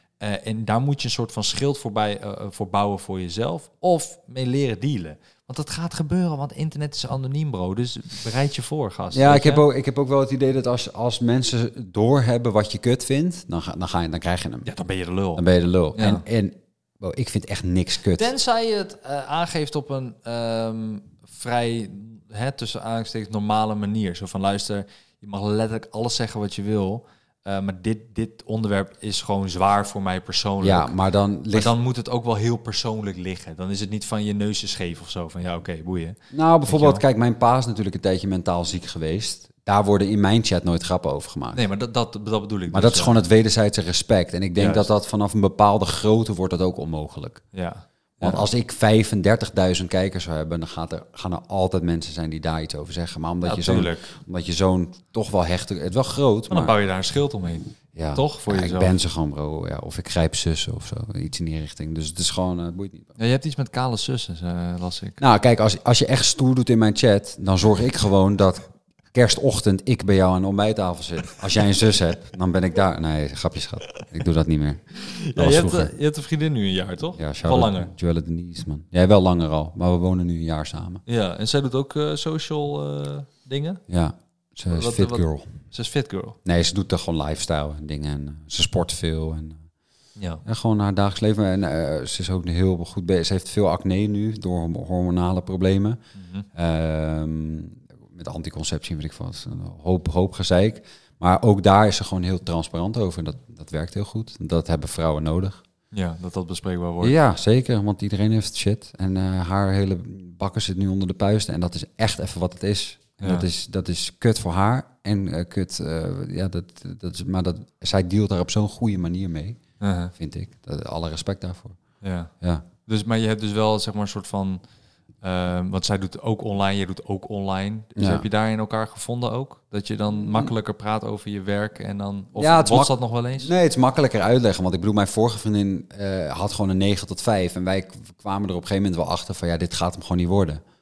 Eh, en daar moet je een soort van schild voorbij, eh, voor bouwen voor jezelf. Of mee leren dealen. Want dat gaat gebeuren, want internet is anoniem, bro. Dus bereid je voor, gast. Ja, weet ik heb, je? ook, ik heb ook wel het idee dat als, als mensen doorhebben wat je kut vindt, dan, ga, dan, ga je, dan krijg je hem. Ja, dan ben je de lul. Dan ben je de lul. Ja. En, en wow, ik vind echt niks kut. Tenzij je het eh, aangeeft op een ehm, vrij, hè, tussen aanhalingstekens, normale manier. Zo van, luister, je mag letterlijk alles zeggen wat je wil. eh, maar dit, dit onderwerp is gewoon zwaar voor mij persoonlijk. Ja, maar dan maar ligt dan moet het ook wel heel persoonlijk liggen. Dan is het niet van je neus is scheef of zo. Van ja, oké, boeien. Nou, bijvoorbeeld, Weet je kijk, mijn pa is natuurlijk een tijdje mentaal ziek geweest. Daar worden in mijn chat nooit grappen over gemaakt. Nee, maar dat, dat, dat bedoel ik. dus, maar dat is eh, gewoon het wederzijdse respect. En ik denk Juist. dat dat vanaf een bepaalde grootte wordt dat ook onmogelijk. Ja. Want als ik 35.000 kijkers zou hebben, dan gaat er, gaan er altijd mensen zijn die daar iets over zeggen. Maar omdat Ja, je zo'n, tuurlijk. omdat je zo'n toch wel hechte, het is wel groot, Maar dan maar, bouw je daar een schild omheen. ja, toch voor ja, jezelf. Ik ben ze gewoon, bro. Ja, of ik grijp zussen of zo, iets in die richting. Dus het is gewoon, eh, boeit niet. Ja, je hebt iets met kale zussen, eh, las ik. Nou, kijk, als, als je echt stoer doet in mijn chat, dan zorg ik gewoon dat kerstochtend ik bij jou aan de ontbijttafel zit. Als jij een zus hebt, dan ben ik daar. Nee, grapjes schat. Ik doe dat niet meer. Ja, Dat was je, hebt, vroeger. eh, je hebt een vriendin nu een jaar, toch? ja, Wel langer. Joelle Denise, man. Jij wel langer al, maar we wonen nu een jaar samen. Ja, en zij doet ook eh, social eh, dingen. Ja, ze is Wat- fit wat- girl. Ze is fit girl. Nee, ze doet er gewoon lifestyle en dingen. En, eh, ze sport veel en, Ja. en gewoon haar dagelijks leven. En eh, ze is ook heel goed bezig. Ze heeft veel acne nu door horm- hormonale problemen. Mhm. Ehm, met anticonceptie, weet ik wat. Een hoop, hoop gezeik. Maar ook daar is ze gewoon heel transparant over. En dat, dat werkt heel goed. Dat hebben vrouwen nodig. ja, dat dat bespreekbaar wordt. Ja, zeker. Want iedereen heeft shit. En eh, haar hele bakken zit nu onder de puisten. En dat is echt even wat het is. En Ja. dat, is, dat is kut voor haar. En eh, kut, eh, ja, dat, dat is, maar dat, zij dealt daar op zo'n goede manier mee, Uh-huh, vind ik. Dat, alle respect daarvoor. ja. Ja. Dus, maar je hebt dus wel zeg maar, een soort van Ehm, want zij doet ook online, jij doet ook online. Dus Ja. Mm. heb je daarin elkaar gevonden ook? Dat je dan makkelijker praat over je werk en dan... Of Ja, ja, het is was dat nog wel eens? Nee, het is makkelijker uitleggen. Want ik bedoel, mijn vorige vriendin eh, had gewoon een 9 tot 5. En wij k- kwamen er op een gegeven moment wel achter van ja, dit gaat hem gewoon niet worden.